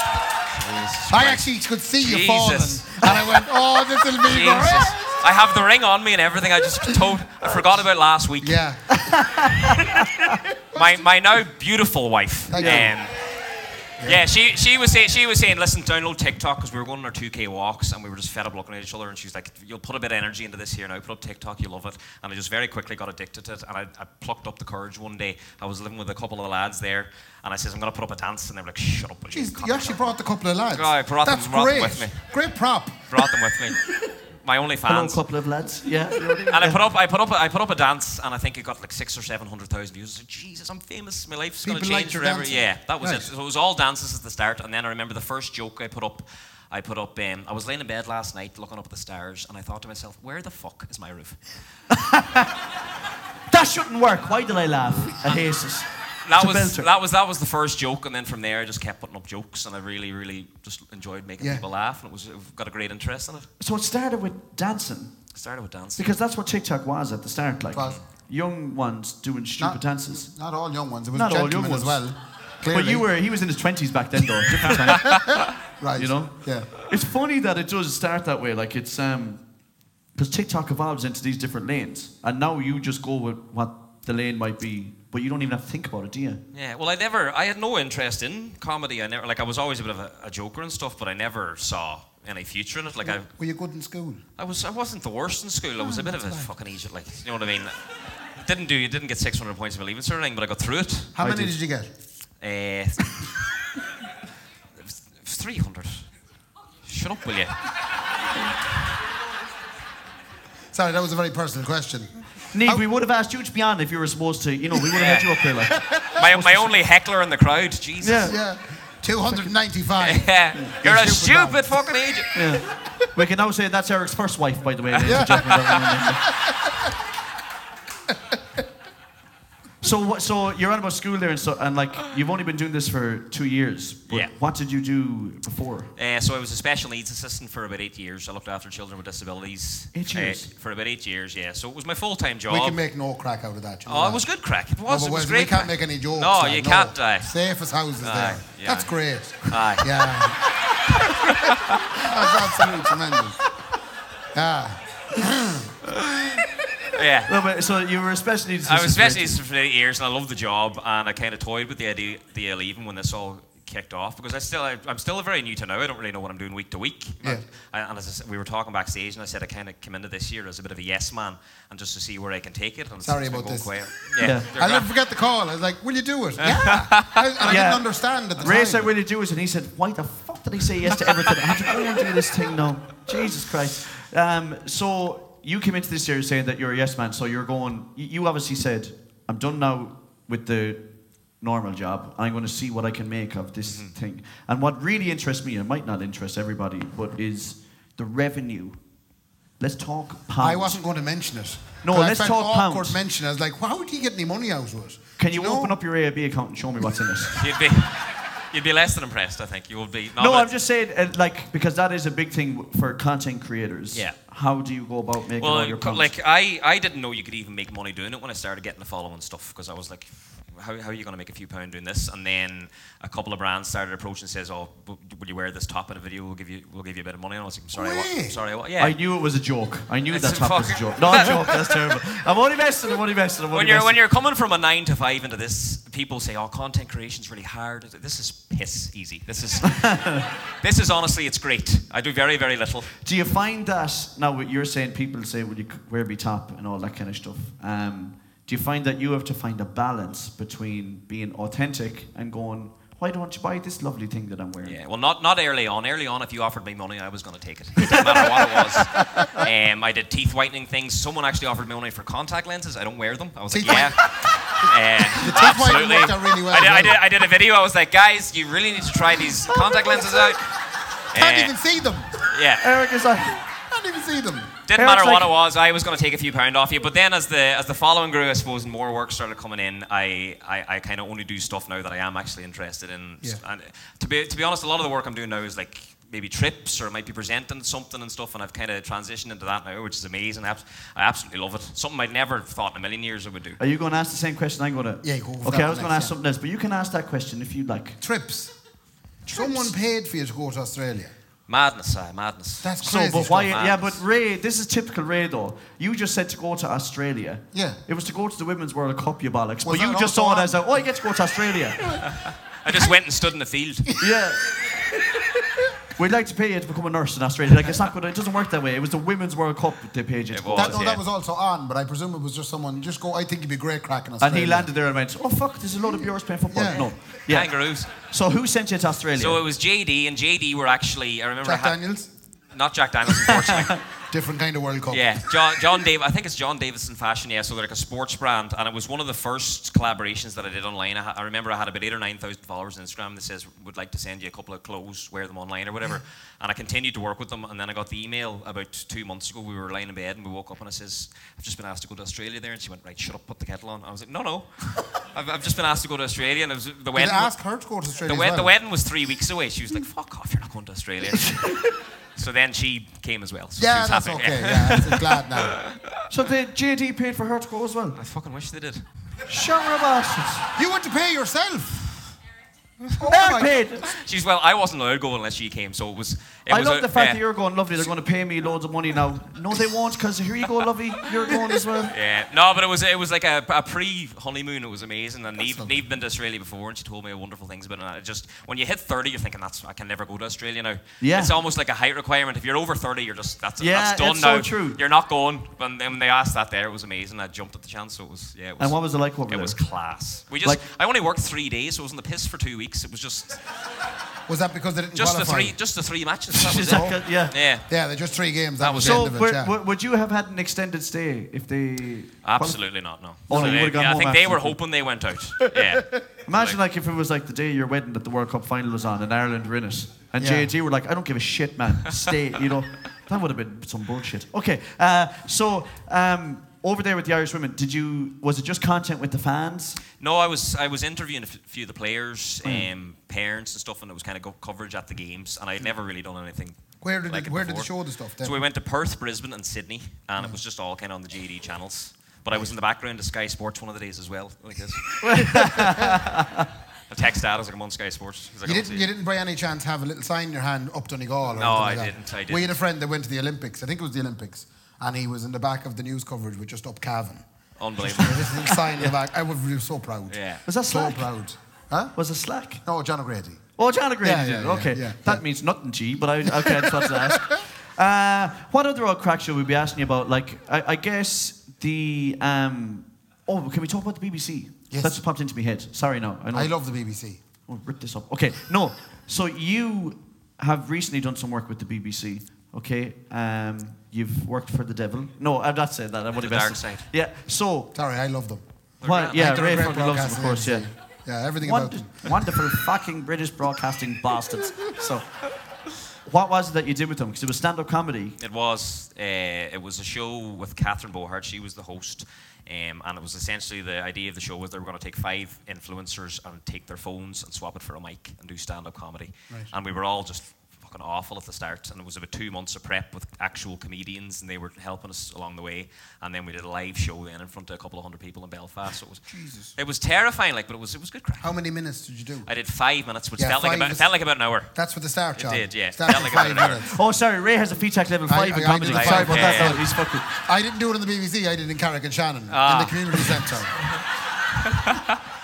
I actually could see you Jesus. falling, and I went, "Oh, this will be Jesus. great." I have the ring on me and everything. I just told, I forgot about last week. Yeah, My, my now beautiful wife. um, Thank you. yeah. she she was saying she was saying, listen, download TikTok because we were going on our 2K walks and we were just fed up looking at each other. And she was like, you'll put a bit of energy into this here now. Put up TikTok, you love it. And I just very quickly got addicted to it. And I, I plucked up the courage one day. I was living with a couple of the lads there, and I says, I'm gonna put up a dance, and they were like, shut up. will you Jeez, cunt." you actually brought the couple of lads. Oh, I brought them- That's brought them great. with me. Great prop. brought them with me. My only Hello, fans. couple of lads. Yeah. you know what I mean? And I put up, I put up, I put up a dance, and I think it got like six or seven hundred thousand views. I was like, Jesus, I'm famous. My life's gonna People liked change your forever. dancing. Yeah, that was it. Nice. So it was all dances at the start, and then I remember the first joke I put up. I put up. Um, I was laying in bed last night, looking up at the stars, and I thought to myself, "Where the fuck is my roof?" That shouldn't work. Why did I laugh at Jesus? It's That a was belter. that was that was the first joke, and then from there I just kept putting up jokes, and I really, really just enjoyed making Yeah. people laugh, and it was it got a great interest in it. So it started with dancing I started with dancing. because that's what TikTok was at the start, like Was. young ones doing stupid Not- dances. Not all young ones. It was Not all young gentlemen as ones. well. Clearly. But you were—he was in his twenties back then, though. Different time. right? you know? Yeah. It's funny that it does start that way. Like it's um, because TikTok evolves into these different lanes, and now you just go with what the lane might be, but you don't even have to think about it, do you? Yeah, well, I never, I had no interest in comedy. I never, like, I was always a bit of a, a joker and stuff, but I never saw any future in it. Like, I, Were you good in school? I was, I wasn't the worst in school. I was a bit of a fucking idiot. Like, you know what I mean? Didn't do, you didn't get 600 points in my leaving cert or anything, but I got through it. How I many did. did. you get? Uh, it was- it was 300. Shut up, will you? Sorry, that was a very personal question. Neve, we would have asked you to be on if you were supposed to. You know, we would have had you up here. Like, My, my only heckler in the crowd. Jesus. Yeah. Yeah, 295. Yeah. You're a Stupid man. stupid fucking idiot. we can now say that's Eric's first wife, by the way. ladies and Yeah. gentlemen, everyone. so, what, so you're on about school there, and so and like you've only been doing this for two years. but Yeah. What did you do before? Uh, so I was a special needs assistant for about eight years. I looked after children with disabilities. Eight uh, years? for about eight years, yeah. So it was my full-time job. We can make no crack out of that. You know oh, that. it was good crack. It No, was. but it was Wes, great. We can't crack. make any jokes. No, like, you can't. Uh, Safe as houses Aye, there. yeah. That's great. Aye. Yeah. That's absolutely tremendous. Yeah. yeah. No, but so you were especially. I was special needs for eight years, and I loved the job, and I kind of toyed with the idea, the idea leaving when this all kicked off because I still I, I'm still very new to now. I don't really know what I'm doing week to week. Yeah. And, I- and as I said, we were talking backstage, and I said I kind of came into this year as a bit of a yes man, and just to see where I can take it. And Sorry it's been about going this. Quiet. Yeah. Yeah. I'll yeah. never forget the call. I was like, will you do it? yeah. I, and I Yeah. didn't understand at the Ray time. said, "Will you do it?" And he said, "Why the fuck did I say yes to everything? I have to go and do this thing now." Jesus Christ. Um, so you came into this year saying that you're a yes man. So you're going. You you obviously said, "I'm done now with the normal job. I'm going to see what I can make of this thing." And what really interests me, and might not interest everybody, but is the revenue. Let's talk pounds. I wasn't going to mention it. No, 'Cause I let's felt talk awkward pounds. mention. it. I was like, well, how would you get any money out of it? Can you, know? open up your AIB account and show me what's in it? You'd be you'd be less than impressed. I think you would be. No, but- I'm just saying, uh, like, because that is a big thing w- for content creators. Yeah. How do you go about making all Well, your co- pounds? like I, I didn't know you could even make money doing it when I started getting the following stuff because I was like, how, how are you going to make a few pound doing this? And then a couple of brands started approaching and says, oh, w- will you wear this top in a video? We'll give you we'll give you a bit of money. And I was like, I'm sorry, what? Way. I'm sorry, what? Yeah. I knew it was a joke. I knew It's that a top was a fucking- joke. Not a joke. That's terrible. I'm only messing. I'm only messing. I'm only when you're messing. when you're coming from a nine to five into this, people say, "Oh, content creation's really hard." This is piss easy. This is this is honestly, it's great. I do very very little. do you find that now? What you're saying, people say, "Will you c- wear me top?" and all that kind of stuff. Um, do you find that you have to find a balance between being authentic and going, "Why don't you buy this lovely thing that I'm wearing?" Yeah, well, not not early on. Early on, if you offered me money, I was going to take it. It didn't matter what it was. Um, I did teeth whitening things. Someone actually offered me money for contact lenses. I don't wear them. I was like, Teeth yeah. Uh, teeth whitening absolutely. worked out really well I, did, I, as well. did, I did a video. I was like, guys, you really need to try these contact lenses out. Can't Uh, even see them. yeah. Eric is like, Can't even see them. Eric's Didn't matter like- what it was. I was going to take a few pound off you, but then as the as the following grew, I suppose, and more work started coming in, I I, I kind of only do stuff now that I am actually interested in. Yeah. And to be to be honest, a lot of the work I'm doing now is like maybe trips or it might be presenting something and stuff, and I've kind of transitioned into that now, which is amazing. I, abs- I absolutely love it. Something I'd never thought in a million years I would do. "Are you going to ask the same question I'm going to?" Yeah, go with Okay, that I was one going to ask next, yeah. something else, but you can ask that question if you like. Trips. Someone paid for you to go to Australia. Madness, aye, madness. That's So, crazy. but why? stuff Yeah, but happens. Ray, this is typical Ray though. You just said to go to Australia. Yeah. It was to go to the Women's World Cup, you bollocks. Was but you that just also saw it on? as a, oh, you get to go to Australia. I just went and stood in the field. yeah. We'd like to pay you to become a nurse in Australia. Like it's not good. It doesn't work that way. It was the Women's World Cup that they paid you to It go. was. That, no, yeah. that was also on, but I presume it was just someone. Just go. I think you'd be great cracking Australia. And he landed there and went, oh fuck, there's a load of yours playing football. Yeah. No. Yeah. Kangaroos. So who sent you to Australia? So uh, it was JD, and JD were actually I remember Jack I had- Daniels, not Jack Daniels, unfortunately. different kind of World Cup. Yeah, John, John Dave. I think it's John Davidson Fashion. Yeah, so they're like a sports brand, and it was one of the first collaborations that I did online. I, ha- I remember I had about eight or nine thousand followers on Instagram that says would like to send you a couple of clothes, wear them online or whatever. And I continued to work with them, and then I got the email about two months ago. We were lying in bed, and we woke up, and I says, "I've just been asked to go to Australia there." And she went, "Right, shut up, put the kettle on." I was like, "No, no, I've, I've just been asked to go to Australia." And it was the Did wedding. they ask her to go to Australia? The, as wed- well? the wedding was three weeks away. She was like, "Fuck off! You're not going to Australia." so then she came as well. So she Yeah, was that's happy. okay. Yeah, I'm glad now. so the JD paid for her to go as well. I fucking wish they did. Sure of bastards. You went to pay yourself. Oh Eric my- paid. She's well. I wasn't allowed to go unless she came, so it was. It I was love a- the fact yeah. that you're going lovely. They're going to pay me loads of money now. No, they won't, because here you go, lovely. You're going as well. Yeah. No, but it was it was like a, a pre honeymoon. It was amazing, and Neve, lovely. Neve been to Australia before, and she told me wonderful things about it. And I just when you hit thirty, you're thinking that's I can never go to Australia now. Yeah. It's almost like a height requirement. If you're over thirty, you're just that's Yeah, that's done it's so now. true. You're not going. And then when they asked that there, it was amazing. I jumped at the chance, so it was yeah. It was, And what was it like over It there? was class. We just Like- I only worked three days, so I was on the piss for two weeks. It was just Was that because they didn't just the qualify? three just the three matches. That was Is that it. good? uh, Yeah. Yeah. Yeah, they're just three games. That, That was was the it. So, end of were- it. Yeah. were- would you have had an extended stay if they? Absolutely not. No. Oh, no, So you they- would've gone yeah, I home think they after were the- hoping they went out. Yeah. Imagine like if it was like the day of your wedding that the World Cup final was on and Ireland were in it, and Yeah. JG were like, "I don't give a shit, man. Stay." You know, that would have been some bullshit. Okay, uh, so um, over there with the Irish women, did you? Was it just content with the fans? No, I was I was interviewing a f- few of the players, Hmm. um, parents and stuff, and it was kind of go- coverage at the games, and I'd never really done anything. Where did like they- it where did they before. show the stuff then? Hmm. So we went to Perth, Brisbane, and Sydney, and it was just all kind of on the JD channels. But I was in the background of Sky Sports one of the days as well, like this. I text out, I was like, I'm on Sky Sports. He's like, You "I don't didn't, you see it." didn't by any chance have a little sign in your hand up Donegal? Or anything I like that? didn't, I We had didn't. a friend that went to the Olympics. I think it was the Olympics, and he was in the back of the news coverage with just up Cavan. Unbelievable. This little sign in the back. I would be so proud. Yeah. Was that so slack? proud. Huh? Was it slack? No, John O'Grady. Oh, John O'Grady Yeah, did yeah, it. yeah, okay. yeah, that yeah. means nothing, G, but I, okay, I just wanted to ask. Uh, what other old crack should we be asking you about? Like, I, I guess the. Um, oh, can we talk about the BBC? Yes. That just popped into my head. Sorry, no. I, know. I love the BBC. Oh, rip this up. Okay, no. So you have recently done some work with the BBC. Okay, um, you've worked for the devil. No, I'm not saying that. I would have The dark asked- side. Yeah. So, Sorry, I love them. well, yeah, They're a Ray great fucking loves them, of broadcasting course. Yeah. agency. Yeah, everything about Wonder, them. wonderful fucking British broadcasting bastards. So, what was it that you did with them? Because it was stand-up comedy. It was. Uh, it was a show with Catherine Bohart. She was the host, um, and it was essentially the idea of the show was they were going to take five influencers and take their phones and swap it for a mic and do stand-up comedy. And we were all just fucking awful at the start, and it was about two months of prep with actual comedians, and they were helping us along the way. And then we did a live show then in front of a couple of hundred people in Belfast. So it was Jesus. It was terrifying, like, but it was it was good crack. How many minutes did you do? I did five minutes, which Yeah, felt like five about is- felt like about an hour. That's for the start, It John. did, yeah. Start Felt with like five about an hour. minutes. Oh, sorry, Ray has a VTech level I- five I- in I comedy. did the Sorry five, about yeah, that. yeah. He's fucking. I didn't do it in the BBC. I did it in Carrick and Shannon Ah. in the community centre.